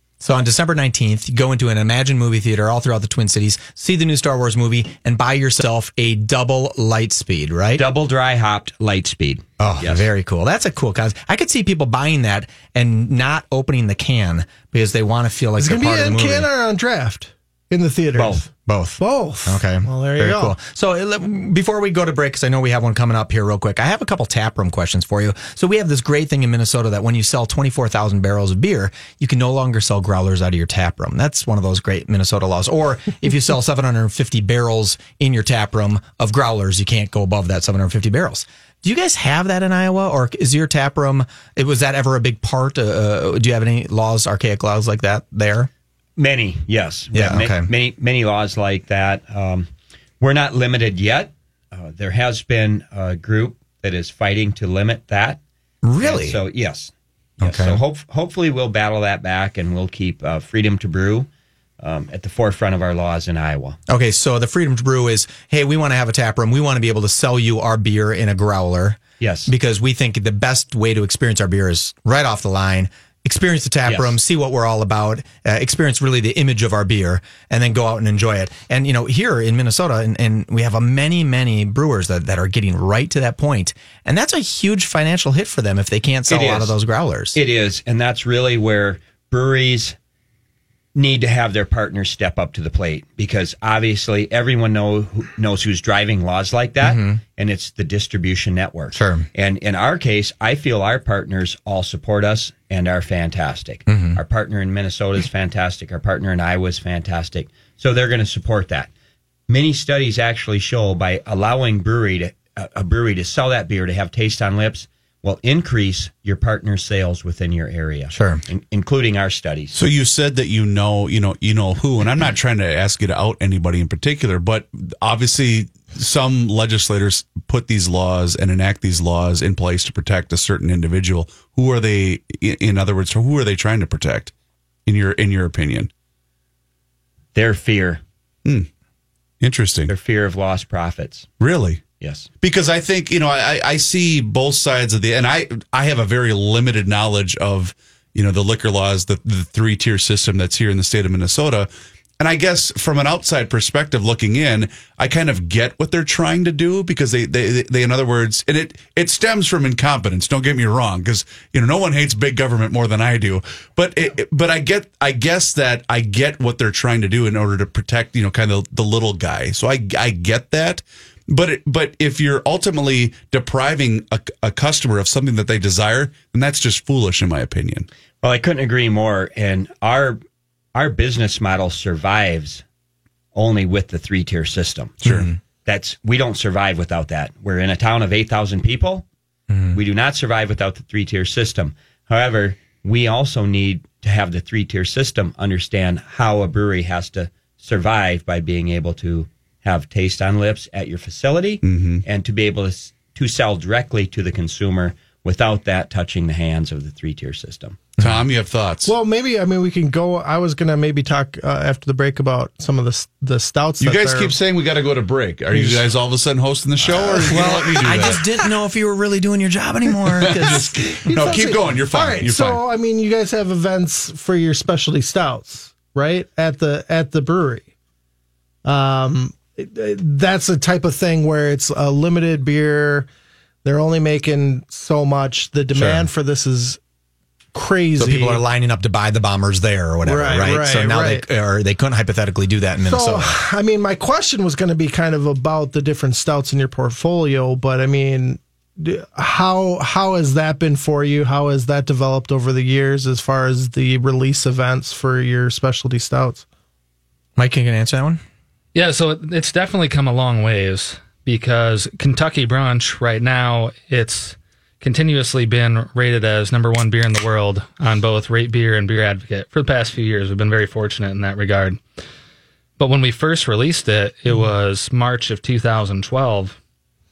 So on December 19th, go into an Emagine movie theater all throughout the Twin Cities, see the new Star Wars movie, and buy yourself a double light speed, right? Double dry hopped light speed. Oh, Yes. very cool. That's a cool concept. I could see people buying that and not opening the can because they want to feel like It's they're gonna part be of the in movie. can or on draft. In the theaters? Both. Both. Both. Okay. Well, there you Very go. Cool. So uh, before we go to break, because I know we have one coming up here real quick, I have a couple tap room questions for you. So we have this great thing in Minnesota that when you sell 24,000 barrels of beer, you can no longer sell growlers out of your tap room. That's one of those great Minnesota laws. Or if you sell 750 barrels in your tap room of growlers, you can't go above that 750 barrels. Do you guys have that in Iowa, or is your tap room? it- Was that ever a big part? Uh, do you have any laws, archaic laws like that there? Many, yes. Yeah, ma- okay. Many, many laws like that. Um, we're not limited yet. Uh, there has been a group that is fighting to limit that. Really? And so yes. Yes. Okay. So hope, hopefully we'll battle that back and we'll keep uh, freedom to brew um, at the forefront of our laws in Iowa. Okay, so the freedom to brew is, hey, we want to have a tap room. We want to be able to sell you our beer in a growler. Yes. Because we think the best way to experience our beer is right off the line. Experience the tap Yes. room, see what we're all about, uh, experience really the image of our beer, and then go out and enjoy it. And you know, here in Minnesota, and, and we have a many, many brewers that, that are getting right to that point. point, and that's a huge financial hit for them if they can't sell a lot of those growlers. It is, and that's really where breweries need to have their partners step up to the plate because obviously everyone know, who- knows who's driving laws like that, and it's the distribution network. Mm-hmm. Sure. And in our case, I feel our partners all support us and are fantastic. Mm-hmm. Our partner in Minnesota is fantastic. Our partner in Iowa is fantastic. So they're going to support that. Many studies actually show by allowing brewery to a brewery to sell that beer to have taste on lips will increase your partner's sales within your area. Sure. in- including our studies. So you said that you know, you know, you know who, and I'm not trying to ask you to out anybody in particular, but obviously some legislators put these laws and enact these laws in place to protect a certain individual. Who are they? In other words, who are they trying to protect? In your in your opinion, Their fear, Hmm. interesting. their fear of lost profits. Really? Yes. because I think you know I, I see both sides of the and I I have a very limited knowledge of you know the liquor laws the, the three tier system that's here in the state of Minnesota. And I guess from an outside perspective looking in I kind of get what they're trying to do because they they, they in other words and it it stems from incompetence. Don't get me wrong because you know no one hates big government more than I do. But it- but I get I guess that I get what they're trying to do in order to protect you know kind of the little guy. So I I get that but it, but if you're ultimately depriving a, a customer of something that they desire, then that's just foolish, in my opinion. Well, I couldn't agree more. And our our business model survives only with the three tier system. Sure. Mm-hmm. That's we don't survive without that. We're in a town of eight thousand people. Mm-hmm. We do not survive without the three tier system. However, we also need to have the three tier system understand how a brewery has to survive by being able to have taste on lips at your facility and to be able to, to sell directly to the consumer without that touching the hands of the three tier system. Tom, you have thoughts? Well, maybe I mean we can go. I was gonna maybe talk uh, after the break about some of the the stouts. you that guys keep saying we got to go to break. Are you guys all of a sudden hosting the show, or are let me do I that? just didn't know if you were really doing your job anymore. 'cause- no, keep going. You're fine. All right, You're so fine. I mean, you guys have events for your specialty stouts, right? At the at the brewery. Um, it- it- that's a type of thing where it's a limited beer. They're only making so much. The demand for this is crazy. So people are lining up to buy the bombers there or whatever, Right, right? right, so now right. they or they couldn't hypothetically do that in Minnesota. So, I mean, my question was going to be kind of about the different stouts in your portfolio, but I mean, how how has that been for you? How has that developed over the years as far as the release events for your specialty stouts? Mike, can you answer that one? Yeah, so it's definitely come a long ways because Kentucky Brunch right now it's continuously been rated as number one beer in the world on both Rate Beer and Beer Advocate for the past few years. We've been very fortunate in that regard. But when we first released it, it was March of 2012,